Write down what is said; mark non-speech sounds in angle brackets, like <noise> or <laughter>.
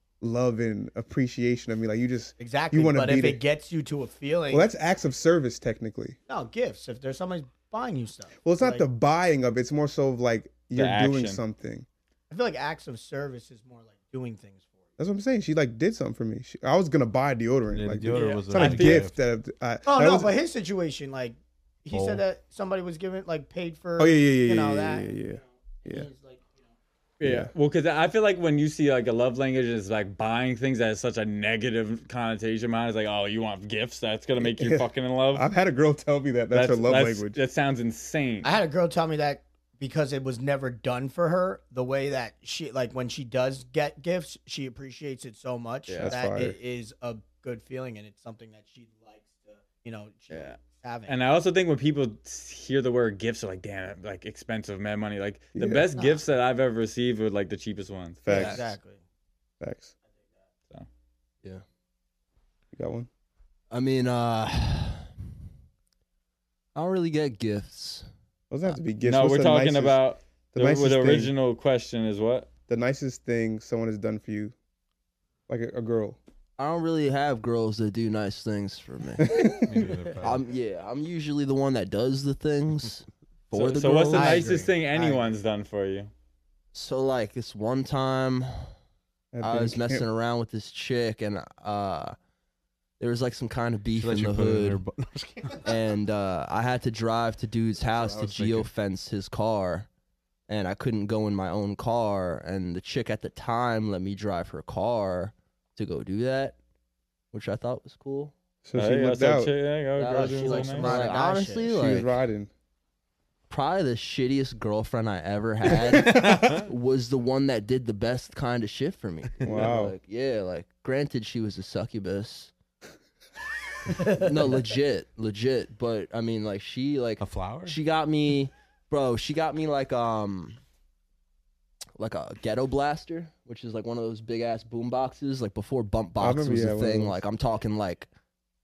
love and appreciation of me. Like you just Exactly. You wanna but be if the- it gets you to a feeling, well, that's acts of service technically. no gifts. If there's somebody buying you stuff, Well, it's not Like, the buying of it. It's more so of like you're doing action. something. I feel like acts of service is more like doing things for you. That's what I'm saying. She like did something for me. She, I was gonna buy deodorant. like the deodorant yeah. was It's not a I nice feel- gift. That I, Oh that no, was- but his situation, like he Bowl. said that somebody was giving like paid for. oh yeah, yeah, yeah, you yeah, know yeah, that. yeah, yeah, yeah. He's like, you know, Yeah. Well, because I feel like when you see like a love language is like buying things that has such a negative connotation, mine is like, oh, you want gifts? That's gonna make <laughs> you fucking in love. I've had a girl tell me that that's, her love language. That sounds insane. I had a girl tell me that because it was never done for her the way that she like when she does get gifts, she appreciates it so much Yeah, that's that fire. it is a good feeling and it's something that she likes to you know she Yeah. having. And I also think when people hear the word gifts, they're like, damn, like expensive mad money. Like the Yeah. best Nah. gifts that I've ever received were like the cheapest ones. Facts. Yeah, exactly. Facts. So. Yeah. You got one? I mean, uh, <sighs> I don't really get gifts. Doesn't have to be gifts. No, What's we're the talking nicest- about the the, nicest the thing- original question is what? the nicest thing someone has done for you, like a, a girl. <laughs> I don't really have girls that do nice things for me. <laughs> I'm, I'm yeah, I'm usually the one that does the things for So, the so girls. what's the I nicest thing anyone's done for you? So like this one time, I've I been was camp- messing around with this chick, and uh, there was like some kind of beef in the put it in hood, her butt. <laughs> No, I'm just kidding. and uh, I had to drive to dude's house I to was thinking. geofence his car, and I couldn't go in my own car, and the chick at the time let me drive her car to go do that, which I thought was cool. So Oh, she yeah, looked so out. chick- yeah, go, Uh, girl she doing was like something some nice. rod- like, Right, nice honestly, shit. she was like riding. probably the shittiest girlfriend <laughs> I ever had was the one that did the best kind of shit for me. Wow. <laughs> Like, yeah, like granted she was a succubus. <laughs> no, legit, legit. But I mean like she like A flower? she got me bro, she got me like um like a ghetto blaster, which is like one of those big ass boom boxes. Like before bump I box remember, was yeah, a one of thing. those. Like I'm talking like